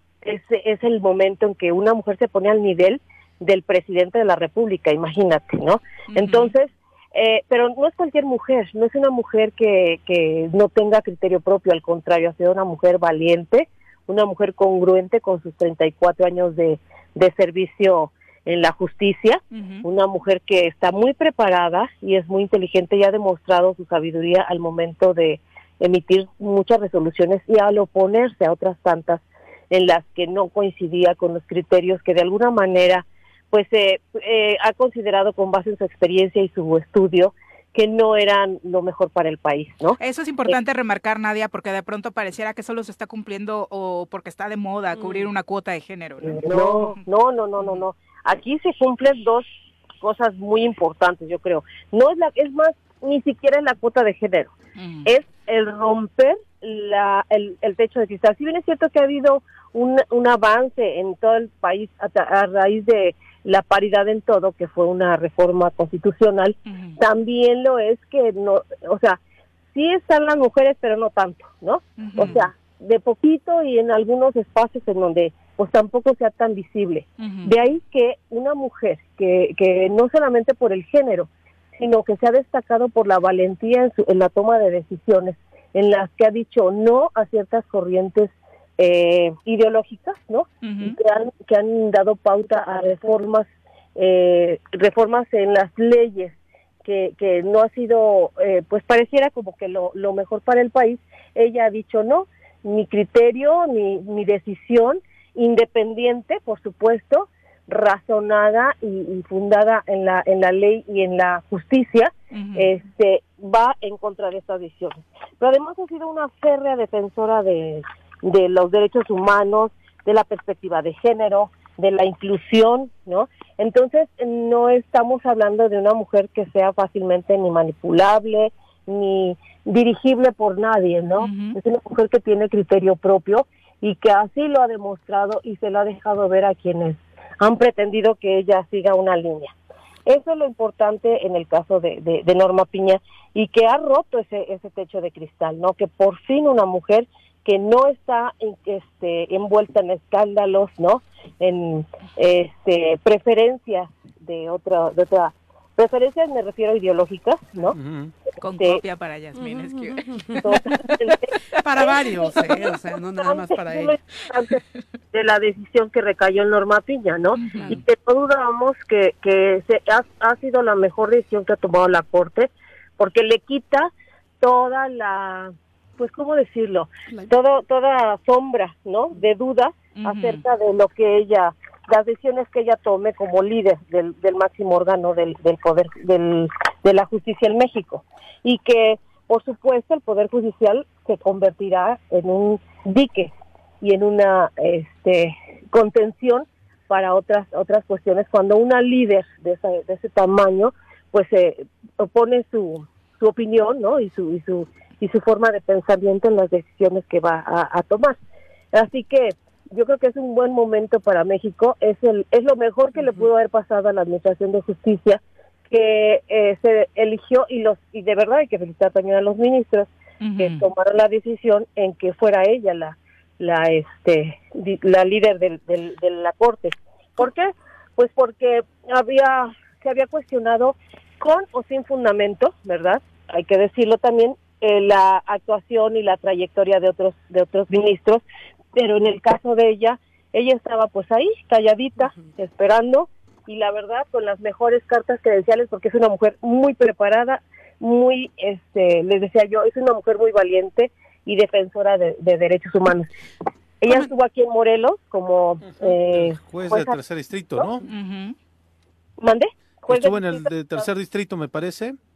es, es el momento en que una mujer se pone al nivel del presidente de la República, imagínate, ¿no? Entonces, eh, pero no es cualquier mujer, no es una mujer que, que no tenga criterio propio, al contrario, ha sido una mujer valiente, una mujer congruente con sus 34 años de, de servicio en la justicia, una mujer que está muy preparada y es muy inteligente y ha demostrado su sabiduría al momento de emitir muchas resoluciones y al oponerse a otras tantas en las que no coincidía con los criterios que de alguna manera pues eh, eh, ha considerado con base en su experiencia y su estudio que no eran lo mejor para el país, ¿no? Eso es importante remarcar, Nadia, porque de pronto pareciera que solo se está cumpliendo o porque está de moda cubrir mm. una cuota de género. ¿no? no, no, no, no, no. Aquí se cumplen dos cosas muy importantes, yo creo. No es la, es más, ni siquiera es la cuota de género, mm. es el romper la, el, el, techo de cristal. Si bien es cierto que ha habido un, un avance en todo el país a raíz de la paridad en todo, que fue una reforma constitucional, también lo es que no, o sea, sí están las mujeres, pero no tanto, ¿no? O sea, de poquito y en algunos espacios en donde pues tampoco sea tan visible. De ahí que una mujer que, que no solamente por el género, sino que se ha destacado por la valentía en, su, en la toma de decisiones, en las que ha dicho no a ciertas corrientes eh, ideológicas, ¿no? que, han, que han dado pauta a reformas, eh, reformas en las leyes que, que no ha sido, eh, pues pareciera como que lo, lo mejor para el país. Ella ha dicho no, mi criterio, mi, mi decisión independiente, por supuesto, razonada y, fundada en la en la ley y en la justicia, este va en contra de estas decisiones. Pero además ha sido una férrea defensora de, de los derechos humanos, de la perspectiva de género, de la inclusión, ¿no? Entonces, no estamos hablando de una mujer que sea fácilmente ni manipulable, ni dirigible por nadie, ¿no? Es una mujer que tiene criterio propio y que así lo ha demostrado y se lo ha dejado ver a quienes han pretendido que ella siga una línea. Eso es lo importante en el caso de, de Norma Piña y que ha roto ese, ese techo de cristal, ¿no? Que por fin una mujer que no está este, envuelta en escándalos, ¿no? En este, preferencias de otra, de otra preferencias me refiero a ideológicas, ¿no? Con este, copia para Yasmin, es que... para varios, ¿eh? o sea, no nada más para ella. De la decisión que recayó en Norma Piña, ¿no? Y que no dudamos que, que se, ha, ha sido la mejor decisión que ha tomado la Corte, porque le quita toda la pues, ¿cómo decirlo? Todo, toda sombra, ¿no? De duda acerca de lo que ella, las decisiones que ella tome como líder del, del máximo órgano del, del poder, del, de la justicia en México. Y que, por supuesto, el poder judicial se convertirá en un dique y en una este, contención para otras otras cuestiones cuando una líder de, de ese tamaño pues se opone su, su opinión no y su y su y su forma de pensamiento en las decisiones que va a, tomar. Así que yo creo que es un buen momento para México, es el es lo mejor que le pudo haber pasado a la Administración de Justicia que eh, se eligió y los y de verdad hay que felicitar también a los ministros que tomaron la decisión en que fuera ella la la este la líder del, de la corte. ¿Por qué? Pues porque había se había cuestionado con o sin fundamento, ¿verdad? Hay que decirlo también eh, la actuación y la trayectoria de otros de otros ministros, pero en el caso de ella, ella estaba pues ahí, calladita, esperando y la verdad con las mejores cartas credenciales porque es una mujer muy preparada, muy, este, les decía yo, es una mujer muy valiente y defensora de, derechos humanos. Ella estuvo aquí en Morelos como eh, juez del tercer distrito, ¿no? ¿Mande? Estuvo en el tercer distrito, me parece.